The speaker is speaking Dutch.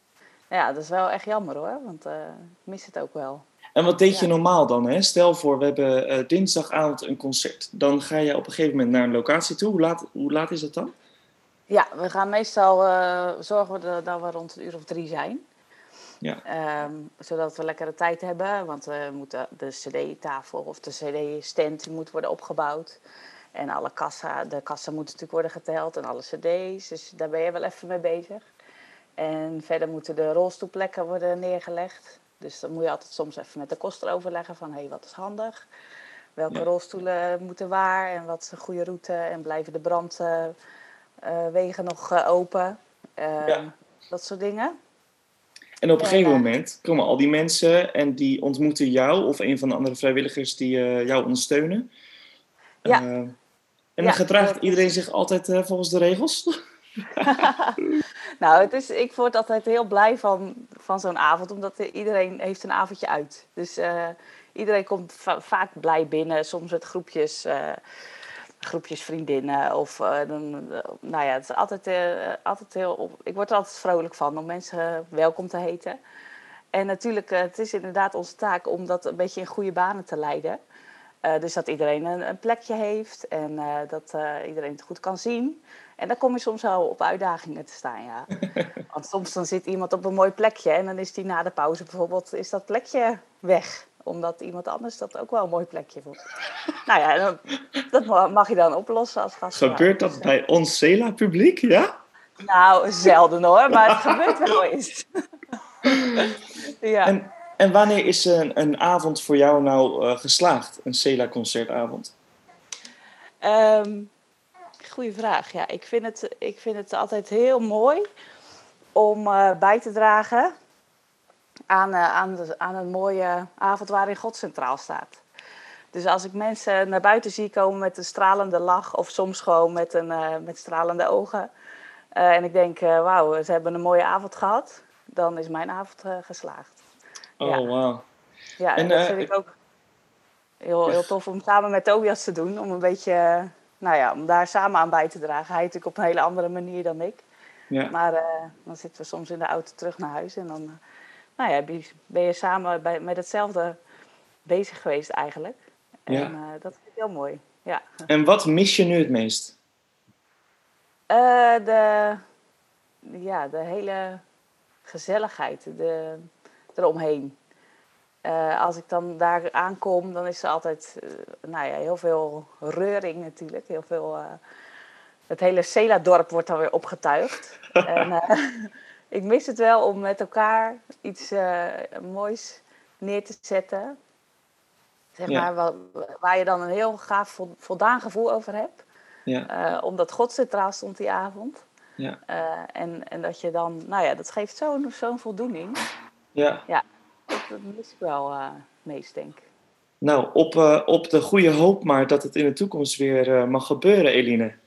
Ja, dat is wel echt jammer hoor, want eh, ik mis het ook wel. En wat deed je Ja. normaal dan? Hè? Stel voor, we hebben eh, dinsdagavond een concert. Dan ga je op een gegeven moment naar een locatie toe. Hoe laat, hoe laat is het dan? Ja, we gaan meestal zorgen we dat we rond een uur of drie zijn. Ja. Ehm, zodat we lekkere tijd hebben, want we moeten de cd-tafel of de cd-stand moet worden opgebouwd. En alle kassa, de kassa moet natuurlijk worden geteld en alle cd's, dus daar ben je wel even mee bezig. En verder moeten de rolstoelplekken worden neergelegd. Dus dan moet je altijd soms even met de koster overleggen van, hé, hey, wat is handig? Welke Ja. rolstoelen moeten waar en wat is een goede route? En blijven de brandwegen nog eh, open? Ehm, Ja. Dat soort dingen. En op een En, gegeven moment komen al die mensen en die ontmoeten jou of een van de andere vrijwilligers die eh, jou ondersteunen. Ja. Eh, en Ja, dan gedraagt iedereen zich altijd eh, volgens de regels. Nou, het is, ik word altijd heel blij van, van zo'n avond, omdat er- iedereen heeft een avondje uit. Dus iedereen komt va- vaak blij binnen, soms met groepjes, groepjes vriendinnen. Of, eh, dan, eh, nou ja, het is altijd, eh, altijd heel, op- ik word er altijd vrolijk van om mensen welkom te heten. En natuurlijk, het is inderdaad onze taak om dat een beetje in goede banen te leiden. Dus dat iedereen een, een plekje heeft en dat iedereen het goed kan zien. En dan kom je soms wel op uitdagingen te staan, ja. Want soms dan zit iemand op een mooi plekje en dan is die na de pauze bijvoorbeeld is dat plekje weg. Omdat iemand anders dat ook wel een mooi plekje vond. nou ja, dan- dat ma- mag je dan oplossen als gastvrouw. Gebeurt dat bij ons Cela-publiek, ja? Nou, zelden hoor, maar het gebeurt wel eens. ja. En, en wanneer is een, een avond voor jou nou eh, geslaagd? Een Cela-concertavond? Ehm goeie vraag. Ja, ik vind het, ik vind het altijd heel mooi om eh, bij te dragen aan, eh, aan, de, aan een mooie avond waarin God centraal staat. Dus als ik mensen naar buiten zie komen met een stralende lach of soms gewoon met, een, eh, met stralende ogen. eh, en ik denk, wauw, ze hebben een mooie avond gehad. Dan is mijn avond geslaagd. Oh, Ja. wauw. Ja, en En, dat vind ik ook heel, heel tof om samen met Tobias te doen. Om een beetje, nou ja, om daar samen aan bij te dragen. Hij natuurlijk op een hele andere manier dan ik. Ja. Maar dan zitten we soms in de auto terug naar huis en dan nou ja, ben je- samen bij, met hetzelfde bezig geweest eigenlijk. En Ja. eh, dat vind ik heel mooi. Ja. En wat mis je nu het meest? Eh, de, ja, de hele gezelligheid de, eromheen. Eh, als ik dan daar aankom, dan is er altijd nou ja, heel veel reuring natuurlijk. Heel veel, het hele Cela-dorp wordt dan weer opgetuigd. en, ik mis het wel om met elkaar iets eh, moois neer te zetten. Zeg Ja. maar, wa- waar je dan een heel gaaf vol- voldaan gevoel over hebt. Ja. Eh, omdat God centraal stond die avond. Ja. Eh, en, en dat je dan, nou ja, dat geeft zo'n zo'n voldoening. Ja. Ja, dat, dat mis ik wel meest, denk ik. Nou, op, op de goede hoop maar dat het in de toekomst weer mag gebeuren, Eline.